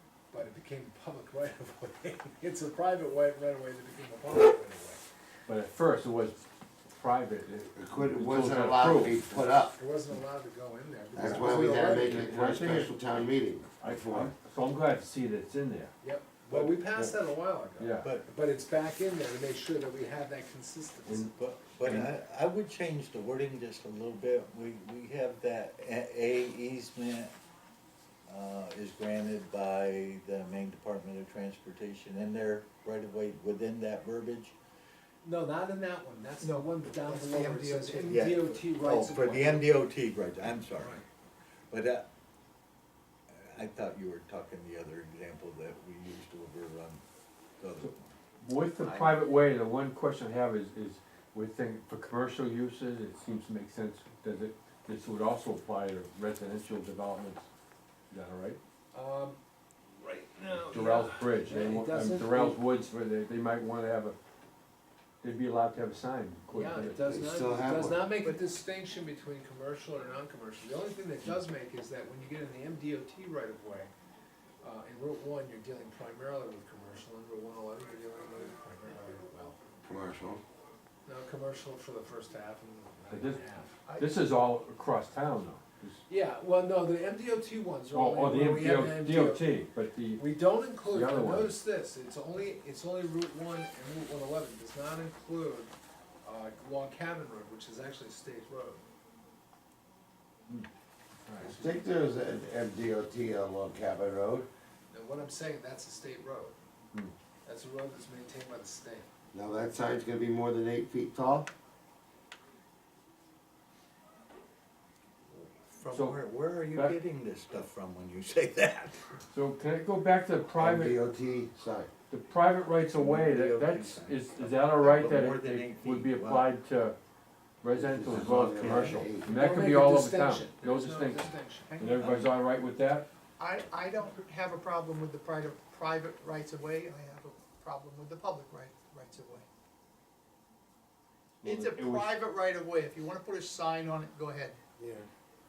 but it became a public right of way. It's a private way, right of way that became a public right of But at first it was private. It could, it until wasn't got allowed to be approved. put up. way. It wasn't allowed to go in there. because That's it why was we in the had to right make of way. it for a special town meeting. I, I'm- so I'm glad to see that it's in there, Yep, well, we passed that a while ago. yeah. But, But it's back in there to make sure that we have that consistency. And- but, but I, I would change the wording just a little bit. We, we have that A A easement, uh, is granted by the Maine Department of Transportation in there right away within that verbiage. No, not in that one, that's the No, one down that's the below where it says MDOT. Yeah. MDOT Oh, rights of way. for the MDOT rights, I'm sorry. But, uh, I thought you were talking the other example that we used over on the other one. With the private way, the one question I have is, is we think for commercial uses, it seems to make sense, does it, this would also apply to residential developments, is that all right? Um, right now. Durrell's Bridge, Oh, Yeah, they, it want- um, doesn't- Durrell's Woods, where they, they might wanna have a, they'd be allowed to have a sign. according Yeah, to it this. does They not, still it have does one. not make a distinction between commercial or non-commercial. The only thing that does make is that when you get in the MDOT right of way, uh, in Route one, you're dealing primarily with commercial, in Route one eleven, you're dealing with primarily, well, Commercial. no, commercial for the first half and But the this- half. This is all across town though, This- Yeah, well, no, the MDOT ones are oh, oh, only the where we have MDO an DOT, but the, We don't include, The other but one. notice this, it's only, it's only Route one and Route one eleven, does not include, uh, Log Cabin Road, which is actually a state road. I think there's an MDOT on Long Cabin Road. Now, what I'm saying, that's a state road. Hmm. That's a road that's maintained by the state. Now that sign's gonna be more than eight feet tall? From So- where, where are you Back- getting this stuff from when you say that? so can I go back to the private, MDOT sign. the private rights of way, that, DOT that's, sign. is, is that all right But that more it- than it eight would be feet, wow. applied to residential as well as commercial? And Don't that could make be a all over town, distinction. no There's distinction, Hang and everybody's all right with that? I, I don't have a problem with the private, private rights of way, I have a problem with the public right, rights of way. It's a Well, it was- private right of way, if you wanna put a sign on it, go ahead.